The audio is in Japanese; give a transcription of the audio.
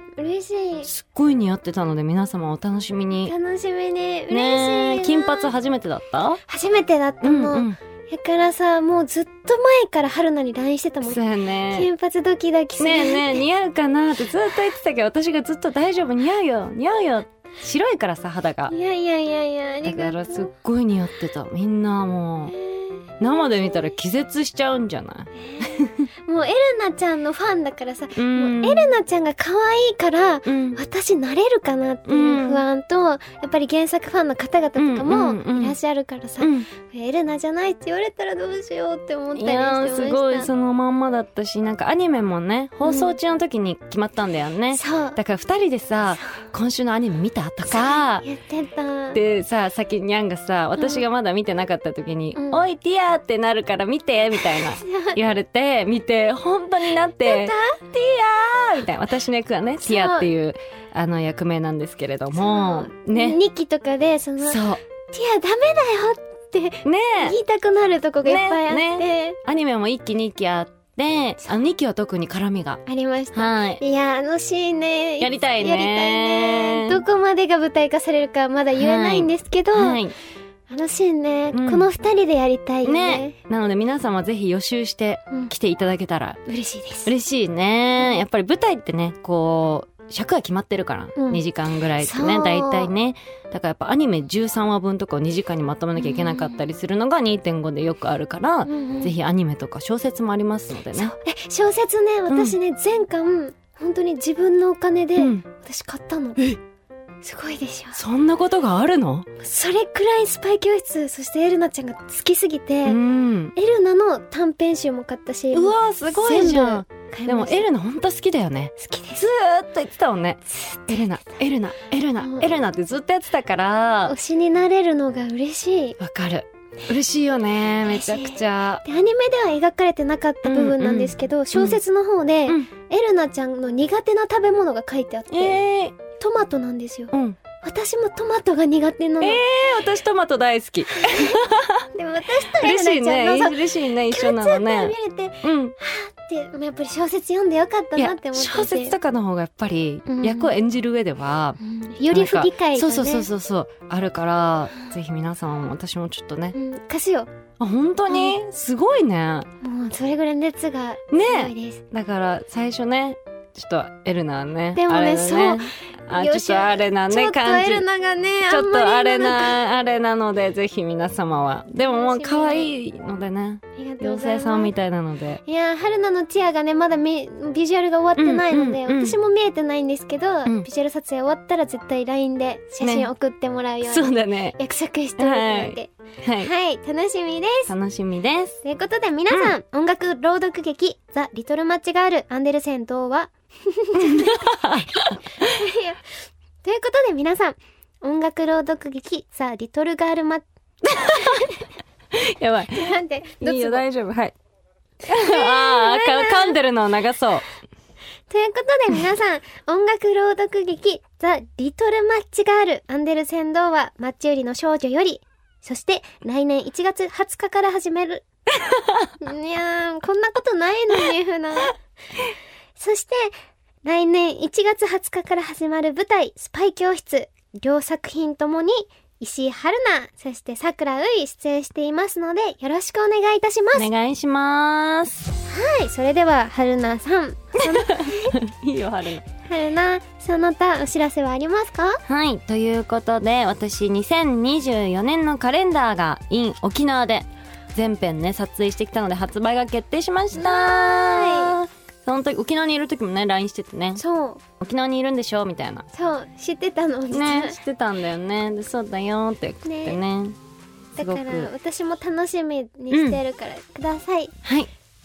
嬉しいすっごい似合ってたので皆様お楽しみに楽しみに嬉しいな、ねえ金髪初めてだった初めてだったうんの、うんだからさもうずっと前から春菜に LINE してたもんそうやね金髪ドキドキするねえねえ似合うかなってずっと言ってたけど私がずっと大丈夫似合うよ似合うよ白いからさ肌がいやいやいやいやありだがかとうらすっごい似合ってたみんなもう生で見たら気絶しちゃうんじゃないもうエレナちゃんのファンだからさ、うもんうエレナちゃんが可愛いからうん私なれるかなっていう不安と、やっぱり原作ファンの方々とかうんうんもうんいらっしゃるからさ、うんエレナじゃないって言われたらどうしようって思ったりいしてやましーたすごいそのまんまだったしなんかアニメもね放送中の時に決まったんだよね、そうだから2人でさ「今週のアニメ見た?」とか言ってたでさ先にニャンがさ私がまだ見てなかった時に「うんおいティア!」ってなるから見てみたいな 言われて見て本当になって「ティア!」みたいな私の役はねテそうィアっていうあの役名なんですけれどもね2期とかでその「ティそアダメだよ」ってうねえ言いたくなるとこがいっぱいあって、ねアニメも1期2期あってあの2期は特に絡みがありました。はいいやあのシーンねやりたいねやりたいねどこまでが舞台化されるかまだ言えないんですけど、はいあのシーンね、うんこの二人でやりたいよねねなので皆様ぜひ予習してうん来ていただけたら嬉しいです嬉しいねやっぱり舞台ってねこう尺が決まってるから、うん2時間ぐらいでそうね大体ねだからやっぱアニメ13話分とかを2時間にまとめなきゃいけなかったりするのが2.5でよくあるから、うんうんぜひアニメとか小説もありますのでね。え小説ねん私ね、前巻本当に自分のお金で、うん、私買ったのすごいでしょそんなことがあるの、それくらいスパイ教室そしてエルナちゃんが好きすぎて、うん、エルナの短編集も買ったしうわすごいじゃん全部買いでもましたエルナほんと好きだよね好きですずーっと言ってたもんねエルナエルナエルナうんエルナってずっとやってたから推しになれるのが嬉しいわかる嬉しいよねめちゃくちゃでアニメでは描かれてなかった部分なんですけど、小説の方で、うんエルナちゃんの苦手な食べ物が書いてあって、えー、トマトなんですようん私もトマトが苦手なの、え私トマト大好きでも私 とエ嬉ルしいナちゃんのねさ嬉しいね一緒共な通の点見ねれて、うんってやっぱり小説読んでよかったいなやって思ってて小説とかの方がやっぱりうん役を演じる上では、うんより不理解が、ね、そうそうそうそうそうあるからぜひ皆さんも私もちょっとねうん歌詞をあ本当にすごいねもうそれぐらい熱が強いねです、だから最初ねちょっとエルナはねでもねあれだそうあちよょしっとあれなちょねっと感エじルナがねちょっとあれんまな、あれなので、ぜひ皆様は。でももう可愛いのでね、りなんか妖精さんみたたいなので。いやー春菜のチアがねまだみビジュアルが終わってないので、うんうんうん私も見えてないんですけど、うんビジュアル撮影終わったら絶対 LINE で写真ね送ってもらうようそにうだね。約束しておいてので、はい。はい、楽しみです。楽しみです。ということで皆さん、音楽朗読劇、ザ・リトル・マッチ・ガール、アンデルセン童 話。ということで皆さん、音楽朗読劇、ザ・リトル・ガール・マッチ、やばい。なんて、いどっいちよ、も大丈夫。はい。 ああ、か噛んでるのを流そう。ということで皆さん、 音楽朗読劇、ザ・リトル・マッチ・ガール、アンデルセン童話、マッチ売りの少女より、そして来年1月20日から始める。 いやー、こんなことないのに、ふな。 そして、来年1月20日から始まる舞台、スパイ教室、両作品ともに、石井春菜、そして桜うい出演していますので、よろしくお願いいたします。お願いします。はい、それでは、春菜さん、いいよ、春菜。はるな、その他お知らせはありますかはい。ということで、私、2024年のカレンダーが in 沖縄で、全編ね、撮影してきたので、発売が決定しました。その時、沖縄にいる時もね、LINE しててね、そう、沖縄にいるんでしょみたいな。そう、知ってたの、実は。ね、知ってたんだよね。でそうだよって送ってね。だすかごらく。私も楽しみにしてるから、ください。はい。